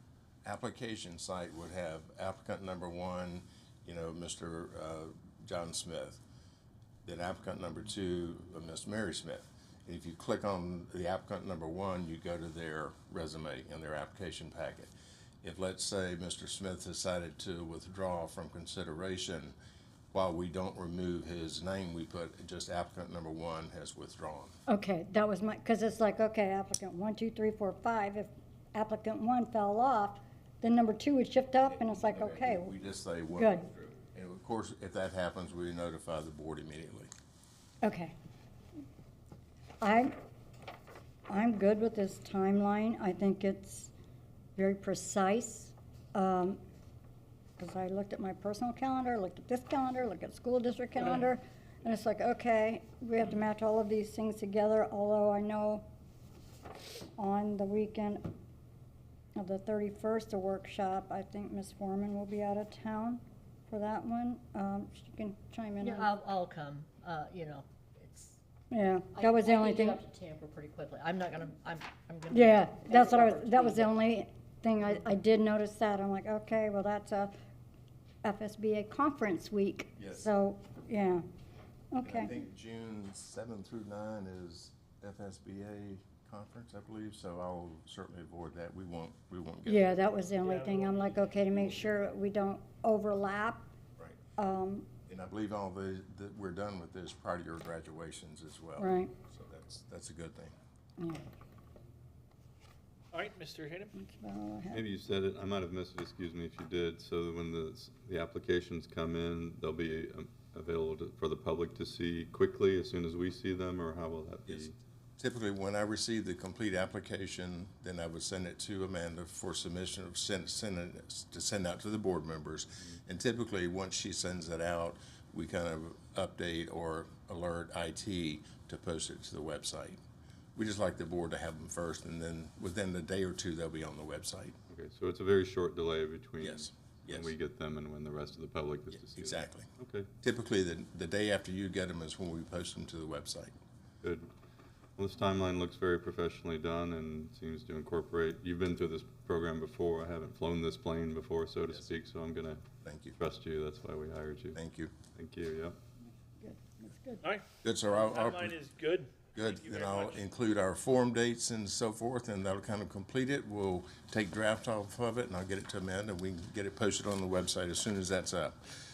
application site would have applicant number one, you know, Mr. uh, John Smith. Then applicant number two, uh, Miss Mary Smith. If you click on the applicant number one, you go to their resume and their application packet. If, let's say, Mr. Smith decided to withdraw from consideration, while we don't remove his name, we put just applicant number one has withdrawn. Okay, that was my, because it's like, okay, applicant one, two, three, four, five, if applicant one fell off, then number two would shift up, and it's like, okay, We just say one. Good. And of course, if that happens, we notify the board immediately. okay. I'm, I'm good with this timeline, I think it's very precise. Because I looked at my personal calendar, looked at this calendar, looked at school district calendar, and it's like, okay, we have to match all of these things together, although I know on the weekend of the 31st, a workshop, I think Ms. Foreman will be out of town for that one. Um, She can chime in Yeah, on, I'll, I'll come, uh, you know, it's. yeah, I- that was the I only can get thing. up to Tampa pretty quickly. I'm not gonna, I'm, I'm gonna. Yeah, that's what I was, Everywhere that was the between- only thing I, I did notice that. I'm like, okay, well, that's a FSBA conference week. Yes. So, yeah, And I okay. think June seventh through nine is FSBA conference, I believe, so I'll certainly avoid that. We won't, we won't get. Yeah, that was the only Yeah, thing. I'm like, okay, to make sure we don't overlap. Right. Um, And I believe all the, that we're done with this prior to your graduations as well. Right. So that's, that's a good thing. yeah, All right, Mr. Hayden? that's about all I had. Maybe you said it, I might have missed it, excuse me if you did, so that when the, s- the applications come in, they'll be um, available to- for the public to see quickly as soon as we see them, or how will that be? Typically, when I receive the complete application, then I would send it to Amanda for submission of send, send it, to send out to the board members. And typically, once she sends it out, we kind of update or alert IT to post it to the website. We just like the board to have them first, and then within a day or two, they'll be on the website. Okay, so it's a very short delay between. Yes, yes. When we get them and when the rest of the public is to see them. Exactly. Okay, Typically, the, the day after you get them is when we post them to the website. good. Well, this timeline looks very professionally done and seems to incorporate, you've been through this program before, I haven't flown this plane before, so to speak, so I'm gonna Thank you. trust you, that's why we hired you. Thank you. Thank you, yep. All right, Good, sir. I'll, I'll. timeline is good. Good, Thank you then very I'll much. include our form dates and so forth, and that'll kind of complete it. We'll take draft off of it, and I'll get it to Amanda, and we can get it posted on the website as soon as that's up.